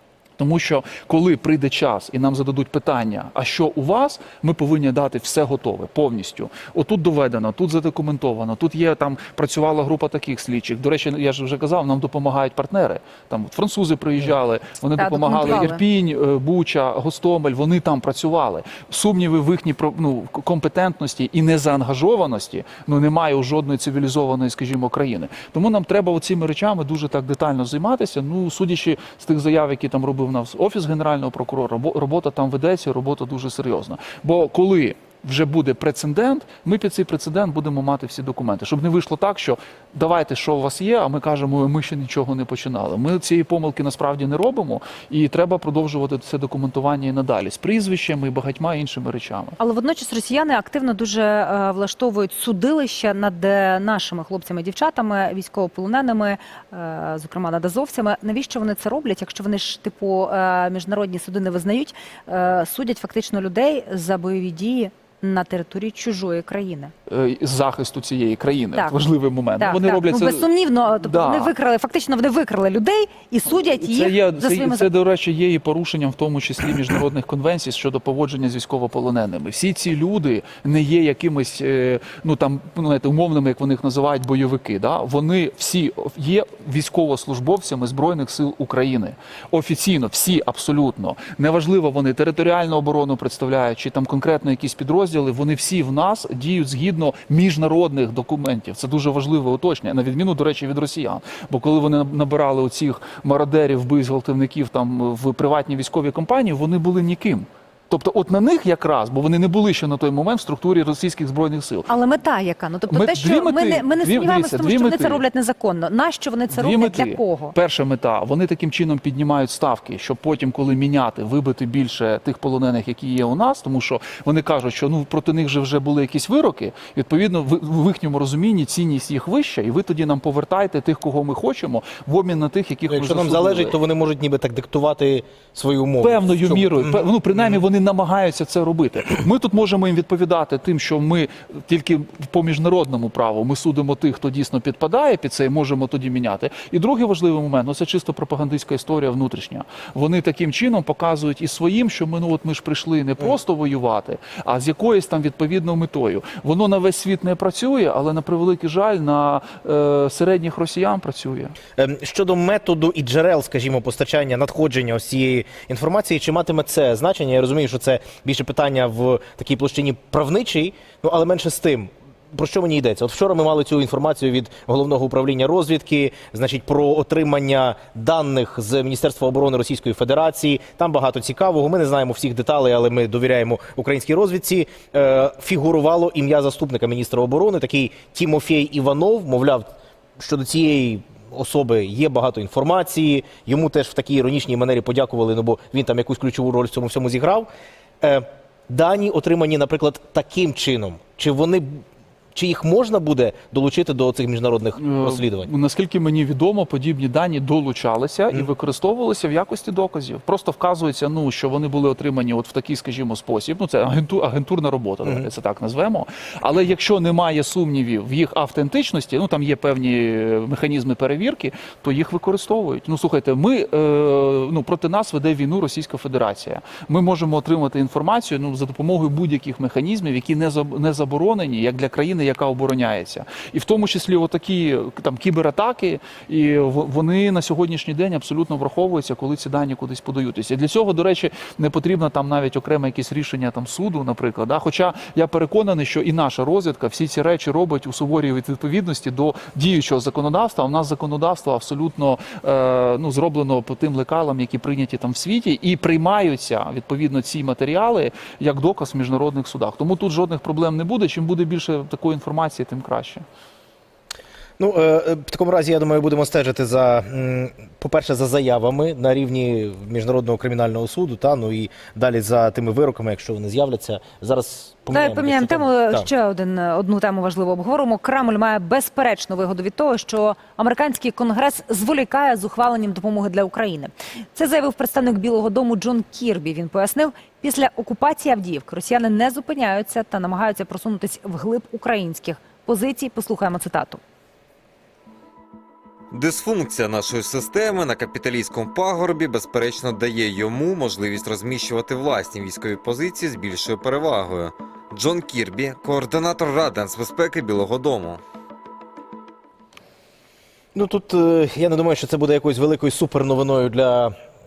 Тому що коли прийде час і нам зададуть питання, а що у вас, ми повинні дати все готове повністю. Отут доведено, тут задокументовано, тут є там працювала група таких слідчих. До речі, я ж вже казав, нам допомагають партнери. Там от французи приїжджали, вони Так, допомагали. Ірпінь, е, Буча, Гостомель. Вони там працювали. Сумніви в їхній ну, компетентності і незаангажованості ну немає у жодної цивілізованої, скажімо, країни. Тому нам треба оціми речами дуже так детально займатися. Ну, судячи з тих заяв, які там робив нас офіс генерального прокурора, робота там ведеться, робота дуже серйозна. Бо коли вже буде прецедент, ми під цей прецедент будемо мати всі документи, щоб не вийшло так, що давайте, що у вас є, а ми кажемо, ми ще нічого не починали. Ми цієї помилки насправді не робимо, і треба продовжувати це документування і надалі з прізвищами і багатьма іншими речами. Але водночас росіяни активно дуже е, влаштовують судилища над е, нашими хлопцями, дівчатами, військовополоненими, е, зокрема над азовцями. Навіщо вони це роблять? Якщо вони ж типу міжнародні суди не визнають, судять фактично людей за бойові дії на території чужої країни. Е, з захисту цієї країни Так. важливий момент. Так, Вони так. роблять ну, це безсумнівно. Тобто Да. вони викрали, фактично вони викрали людей і судять їх Це є за це, своїми це, до речі, є і порушенням, в тому числі міжнародних конвенцій щодо поводження з військовополоненими. Всі ці люди не є якимись е, ну там ну, знаєте, умовними, як вони їх називають, бойовики. Да? Вони всі є військовослужбовцями збройних сил України. Офіційно, всі абсолютно неважливо, вони територіальну оборону представляють чи там конкретно якісь підрозділи. Вони всі в нас діють згідно міжнародних документів. Це дуже важливе уточнення, на відміну, до речі, від росіян. Бо коли вони набирали оцих мародерів, вбивць, галтівників там в приватні військові компанії, вони були ніким. Тобто, от на них якраз, бо вони не були ще на той момент в структурі російських збройних сил. Але мета яка? Ну тобто Ми- те, що дві ми мети. не ми не Дві- сумніваємося, дивіться, в тому що вони це роблять незаконно. Нащо вони це Дві роблять мети. для кого? Перша мета. Вони таким чином піднімають ставки, щоб потім, коли міняти, вибити більше тих полонених, які є у нас, тому що вони кажуть, що ну проти них же вже були якісь вироки. Відповідно, в, в їхньому розумінні цінність їх вища, і ви тоді нам повертаєте тих, кого ми хочемо, в обмін на тих, яких Якщо ви нам засудили. залежить, то вони можуть ніби так диктувати свою умови. Певною Щоб- мірою, Мгм. пе- ну принаймні вони намагаються це робити. Ми тут можемо їм відповідати тим, що ми тільки по міжнародному праву ми судимо тих, хто дійсно підпадає під це, і можемо тоді міняти. І другий важливий момент ну це чисто пропагандистська історія внутрішня. Вони таким чином показують і своїм, що ми ну от ми ж прийшли не просто воювати, а з якоюсь там відповідною метою. Воно на весь світ не працює, але на превеликий жаль, на е, середніх росіян працює. Ем, Щодо методу і джерел, скажімо, постачання надходження ось цієї інформації, чи матиме це значення? Я розумію, що це більше питання в такій площині правничій, ну але менше з тим. Про що мені йдеться? От вчора ми мали цю інформацію від головного управління розвідки, значить, про отримання даних з Міністерства оборони Російської Федерації. Там багато цікавого. Ми не знаємо всіх деталей, але ми довіряємо українській розвідці. Е, фігурувало ім'я заступника міністра оборони, такий Тімофій Іванов, мовляв, щодо цієї особи є багато інформації. Йому теж в такій іронічній манері подякували, ну бо він там якусь ключову роль в цьому всьому зіграв. Е, дані отримані, наприклад, таким чином. Чи вони чи їх можна буде долучити до цих міжнародних Е, розслідувань? Наскільки мені відомо, подібні дані долучалися і використовувалися в якості доказів. Просто вказується, ну що вони були отримані от в такий, скажімо, спосіб. Ну це агенту, агентурна робота, давайте це так назвемо. Але якщо немає сумнівів в їх автентичності, ну там є певні е, механізми перевірки, то їх використовують. Ну слухайте, ми е, ну проти нас веде війну Російська Федерація. Ми можемо отримати інформацію ну за допомогою будь-яких механізмів, які не заборонені як для країни, яка обороняється, і в тому числі отакі там кібератаки, і вони на сьогоднішній день абсолютно враховуються, коли ці дані кудись подаються. І для цього, до речі, не потрібно там навіть окреме якесь рішення там суду, наприклад. Да? Хоча я переконаний, що і наша розвідка всі ці речі робить у суворій відповідності до діючого законодавства. У нас законодавство абсолютно е, ну зроблено по тим лекалам, які прийняті там в світі, і приймаються відповідно ці матеріали як доказ в міжнародних судах. Тому тут жодних проблем не буде. Чим буде більше такої інформації, тим краще. Ну, е, е, в такому разі, я думаю, будемо стежити за, по-перше, за заявами на рівні Міжнародного кримінального суду, та ну і далі за тими вироками, якщо вони з'являться. Зараз Давай поміняємо тему. Так. Ще один одну тему важливо обговоримо. Кремль має безперечну вигоду від того, що американський конгрес зволікає з ухваленням допомоги для України. Це заявив представник Білого Дому Джон Кірбі. Він пояснив, після окупації Авдіївки росіяни не зупиняються та намагаються просунутись вглиб українських позицій. Послухаємо цитату. Дисфункція нашої системи на капіталістському пагорбі безперечно дає йому можливість розміщувати власні військові позиції з більшою перевагою. Джон Кірбі, координатор Ради нацбезпеки Білого Дому. Ну тут е, я не думаю, що це буде якоюсь великою суперновиною для.